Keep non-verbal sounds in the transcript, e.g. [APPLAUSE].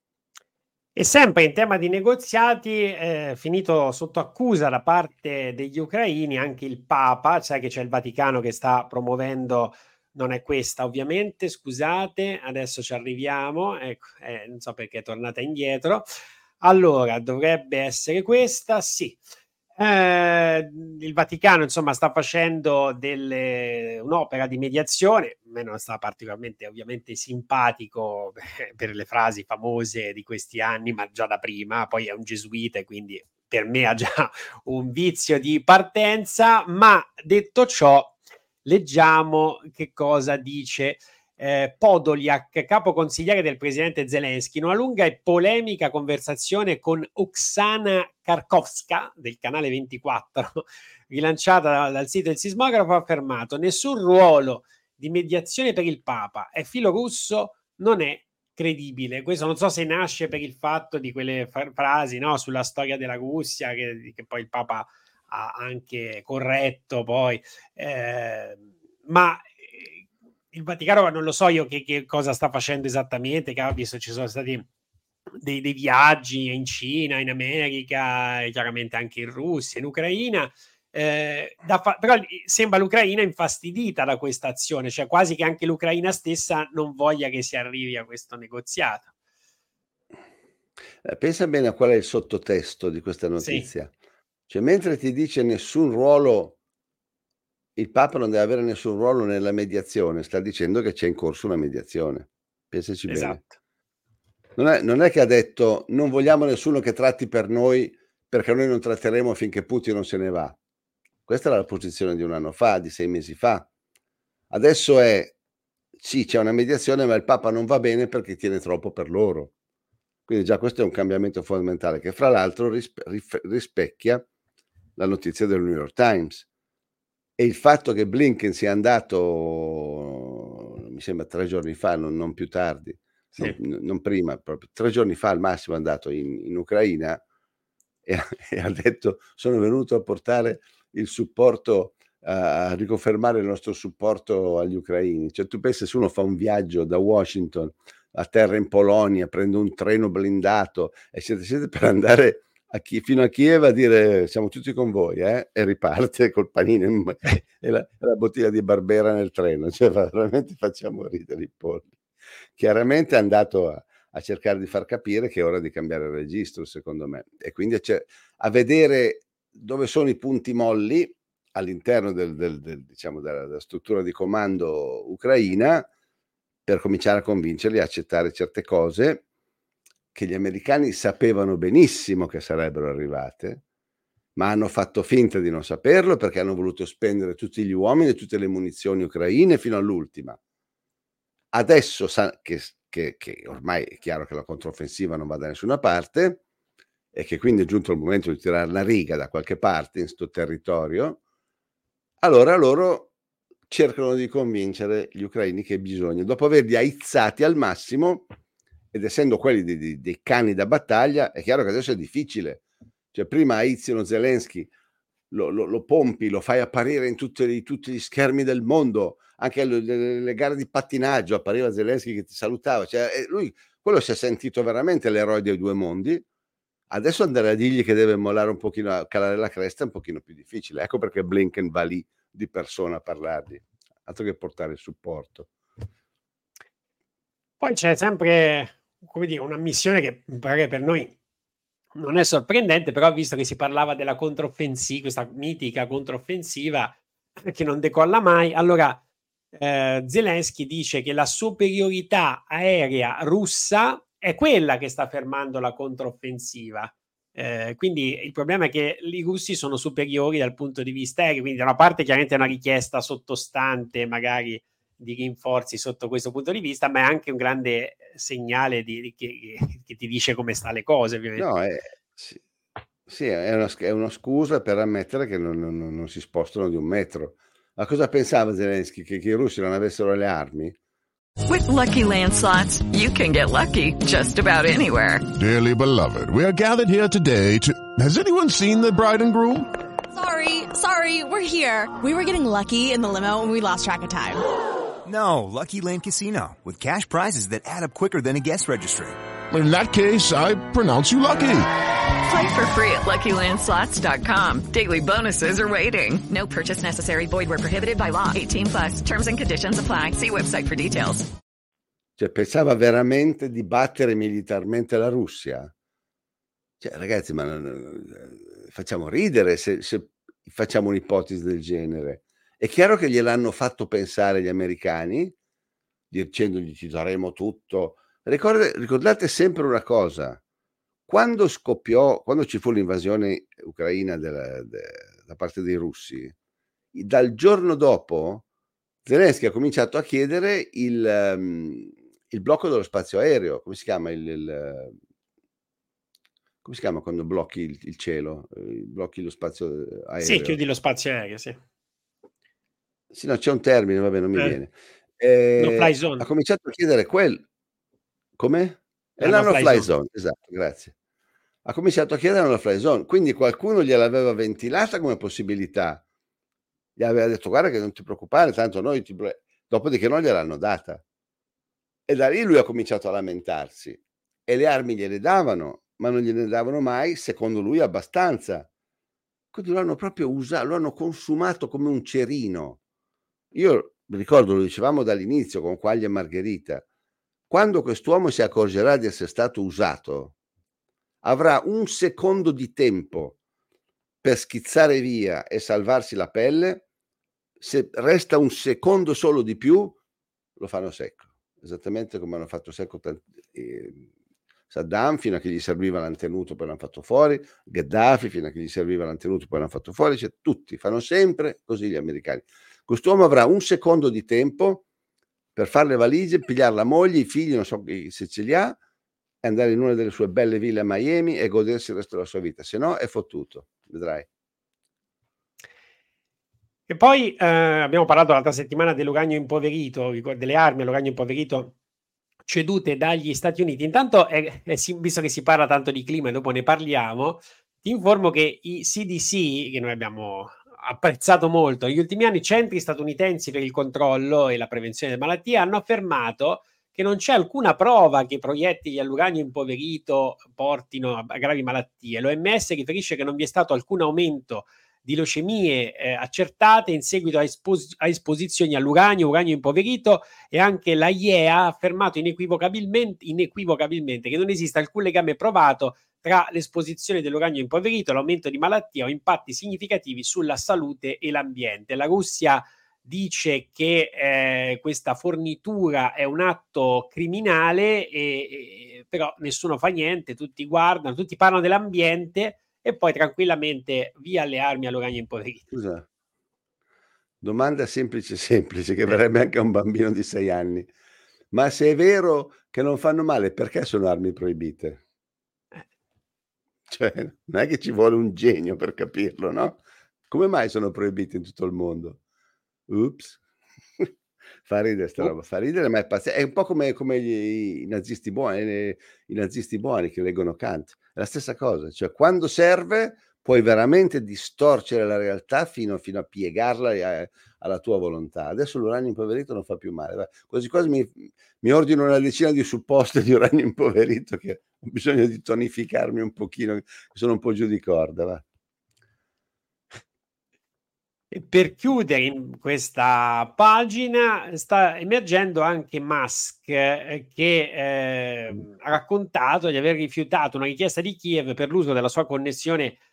E sempre in tema di negoziati, eh, finito sotto accusa da parte degli ucraini anche il Papa, sai che c'è il Vaticano che sta promuovendo, non è questa ovviamente, scusate, adesso ci arriviamo, ecco, eh, non so perché è tornata indietro. Allora, dovrebbe essere questa, sì. Eh, il Vaticano insomma sta facendo delle, un'opera di mediazione, a me non sta particolarmente ovviamente simpatico [LAUGHS] per le frasi famose di questi anni, ma già da prima, poi è un gesuita e quindi per me ha già [LAUGHS] un vizio di partenza, ma detto ciò leggiamo che cosa dice eh, Podoliak, capo consigliere del presidente Zelensky, in una lunga e polemica conversazione con Oksana Karkovska del canale 24, [LAUGHS] rilanciata dal sito del sismografo, ha affermato nessun ruolo di mediazione per il Papa è filo russo, non è credibile. Questo non so se nasce per il fatto di quelle fra- frasi no, sulla storia della Russia che, che, poi il Papa ha anche corretto poi, eh, ma il Vaticano non lo so io che, che, cosa sta facendo esattamente, che visto ci sono stati dei, dei viaggi in Cina, in America, chiaramente anche in Russia, in Ucraina. Eh, fa- però sembra l'Ucraina infastidita da questa azione, cioè quasi che anche l'Ucraina stessa non voglia che si arrivi a questo negoziato. Eh, pensa bene a qual è il sottotesto di questa notizia. Sì. Cioè, mentre ti dice nessun ruolo, il Papa non deve avere nessun ruolo nella mediazione, sta dicendo che c'è in corso una mediazione. Pensaci esatto. bene. Non è, non è che ha detto non vogliamo nessuno che tratti per noi perché noi non tratteremo finché Putin non se ne va. Questa era la posizione di un anno fa, di sei mesi fa. Adesso è sì, c'è una mediazione, ma il Papa non va bene perché tiene troppo per loro. Quindi già questo è un cambiamento fondamentale che fra l'altro rispe- rispecchia la notizia del New York Times e il fatto che Blinken sia andato, mi sembra tre giorni fa, non, non più tardi, sì. non, non, prima, proprio tre giorni fa al massimo è andato in, in Ucraina [LAUGHS] e, e, ha detto sono venuto a portare il supporto, a riconfermare il nostro supporto agli ucraini. Cioè tu pensi se uno fa un viaggio da Washington a terra in Polonia, prende un treno blindato e siete, siete per andare a chi, fino a Kiev a dire siamo tutti con voi eh? e riparte col panino in, [LAUGHS] e, la, la, bottiglia di Barbera nel treno, cioè veramente facciamo ridere i polli. Chiaramente è andato a, a, cercare di far capire che è ora di cambiare il registro, secondo me, e quindi a, a vedere dove sono i punti molli all'interno del, del, del, diciamo, della, della struttura di comando ucraina per cominciare a convincerli a accettare certe cose che gli americani sapevano benissimo che sarebbero arrivate, ma hanno fatto finta di non saperlo perché hanno voluto spendere tutti gli uomini e tutte le munizioni ucraine fino all'ultima. Adesso sa che, che, che ormai è chiaro che la controffensiva non va da nessuna parte e che quindi è giunto il momento di tirare la riga da qualche parte in questo territorio, allora loro cercano di convincere gli ucraini che bisogna, dopo averli aizzati al massimo, ed essendo quelli dei, dei, dei, cani da battaglia, è chiaro che adesso è difficile. Cioè, prima aizzino Zelensky, lo, lo, lo, pompi, lo fai apparire in tutti, tutti gli schermi del mondo, anche alle, le, le, gare di pattinaggio appariva Zelensky che ti salutava. Cioè, lui, quello si è sentito veramente l'eroe dei due mondi. Adesso andare a dirgli che deve mollare un pochino, calare la cresta è un pochino più difficile. Ecco perché Blinken va lì di persona a parlargli, altro che portare il supporto. Poi c'è sempre come dire, una missione che magari per noi non è sorprendente, però visto che si parlava della controffensiva, questa mitica controffensiva che non decolla mai, allora eh, Zelensky dice che la superiorità aerea russa è quella che sta fermando la controffensiva. Eh, quindi il problema è che i russi sono superiori dal punto di vista aereo, quindi da una parte chiaramente è una richiesta sottostante, magari di rinforzi sotto questo punto di vista, ma è anche un grande segnale di, di, che, che, ti dice come sta le cose, ovviamente. No, è, sì, sì, è, una, è una scusa per ammettere che non, non, non, si spostano di un metro. Ma cosa pensava Zelensky? Che, che i russi non avessero le armi? With lucky landslots, you can get lucky just about anywhere. Dearly beloved, we are gathered here today to. Has anyone seen the bride and groom? Sorry, sorry, we're here. We were getting lucky in the limo and we lost track of time. No, Lucky Land Casino, with cash prizes that add up quicker than a guest registry. In that case, I pronounce you lucky. Play for free at LuckyLandSlots.com. Daily bonuses are waiting. No purchase necessary. Void where prohibited by law. 18 plus. Terms and conditions apply. See website for details. Cioè, pensava veramente di battere militarmente la Russia? Cioè, ragazzi, ma facciamo ridere se, se facciamo un'ipotesi del genere. È chiaro che gliel'hanno fatto pensare gli americani, dicendogli ci daremo tutto. Ricordate, ricordate sempre una cosa, quando scoppiò, quando ci fu l'invasione ucraina della, de, da parte dei russi, dal giorno dopo Zelensky ha cominciato a chiedere il, um, il blocco dello spazio aereo, come si chiama il, il come si chiama quando blocchi il, il cielo, blocchi lo spazio eh, aereo? Sì, chiudi lo spazio aereo, sì. Sì, no, c'è un termine, vabbè, non mi eh. viene. Eh, no fly. Ha cominciato a chiedere quel... Come? È La la no-fly no-fly zone. zone, esatto, grazie. Ha cominciato a chiedere la no-fly zone, quindi qualcuno gliel'aveva ventilata come possibilità. Gli aveva detto guarda che non ti preoccupare, tanto noi ti... bre-" Dopodiché non gliel'hanno data. E da lì lui ha cominciato a lamentarsi. E le armi gliele davano, ma non gliene davano mai, secondo lui, abbastanza. Quindi lo hanno proprio usato, lo hanno consumato come un cerino. Io ricordo, lo dicevamo dall'inizio con Quaglia e Margherita, quando quest'uomo si accorgerà di essere stato usato, avrà un secondo di tempo per schizzare via e salvarsi la pelle, se resta un secondo solo di più, lo fanno secco, esattamente come hanno fatto secco eh, Saddam fino a che gli serviva l'hanno tenuto, poi l'hanno fatto fuori, Gheddafi fino a che gli serviva l'hanno tenuto, poi l'hanno fatto fuori, cioè, tutti fanno sempre così gli americani. Quest'uomo avrà un secondo di tempo per fare le valigie, pigliare la moglie, i figli, non so se ce li ha, e andare in una delle sue belle ville a Miami e godersi il resto della sua vita. Se no è fottuto, vedrai. E poi eh, abbiamo parlato l'altra settimana dell'uranio impoverito, delle armi all'uranio impoverito cedute dagli Stati Uniti. Intanto, eh, eh, si- visto che si parla tanto di clima e dopo ne parliamo, ti informo che i CDC, che noi abbiamo apprezzato molto, negli ultimi anni i centri statunitensi per il controllo e la prevenzione delle malattie hanno affermato che non c'è alcuna prova che proiettili all'uranio impoverito portino a gravi malattie. L'OMS riferisce che non vi è stato alcun aumento di leucemie eh, accertate in seguito a, espos- a esposizioni all'uranio, uranio impoverito e anche la IEA ha affermato inequivocabilmente, inequivocabilmente che non esiste alcun legame provato tra l'esposizione dell'uranio impoverito, l'aumento di malattie o impatti significativi sulla salute e l'ambiente. La Russia dice che eh, questa fornitura è un atto criminale, e, e- però nessuno fa niente, tutti guardano, tutti parlano dell'ambiente e poi tranquillamente via le armi all'uranio impoverito. Scusa, domanda semplice, semplice, che verrebbe anche a un bambino di sei anni. Ma se è vero che non fanno male, perché sono armi proibite? Cioè, non è che ci vuole un genio per capirlo, no? Come mai sono proibite in tutto il mondo? Ups. [LAUGHS] Fa ridere sta roba, fa ridere, ma è pazzesco. È un po' come, come gli- i nazisti buoni, eh, i nazisti buoni che leggono Kant. È la stessa cosa, cioè quando serve puoi veramente distorcere la realtà fino, fino a piegarla a- alla tua volontà. Adesso l'uranio impoverito non fa più male. va. Quasi quasi mi, mi ordino una decina di supposte di uranio impoverito che [LAUGHS] ho bisogno di tonificarmi un pochino, sono un po' giù di corda. Va. Per chiudere in questa pagina sta emergendo anche Musk eh, che eh, ha raccontato di aver rifiutato una richiesta di Kiev per l'uso della sua connessione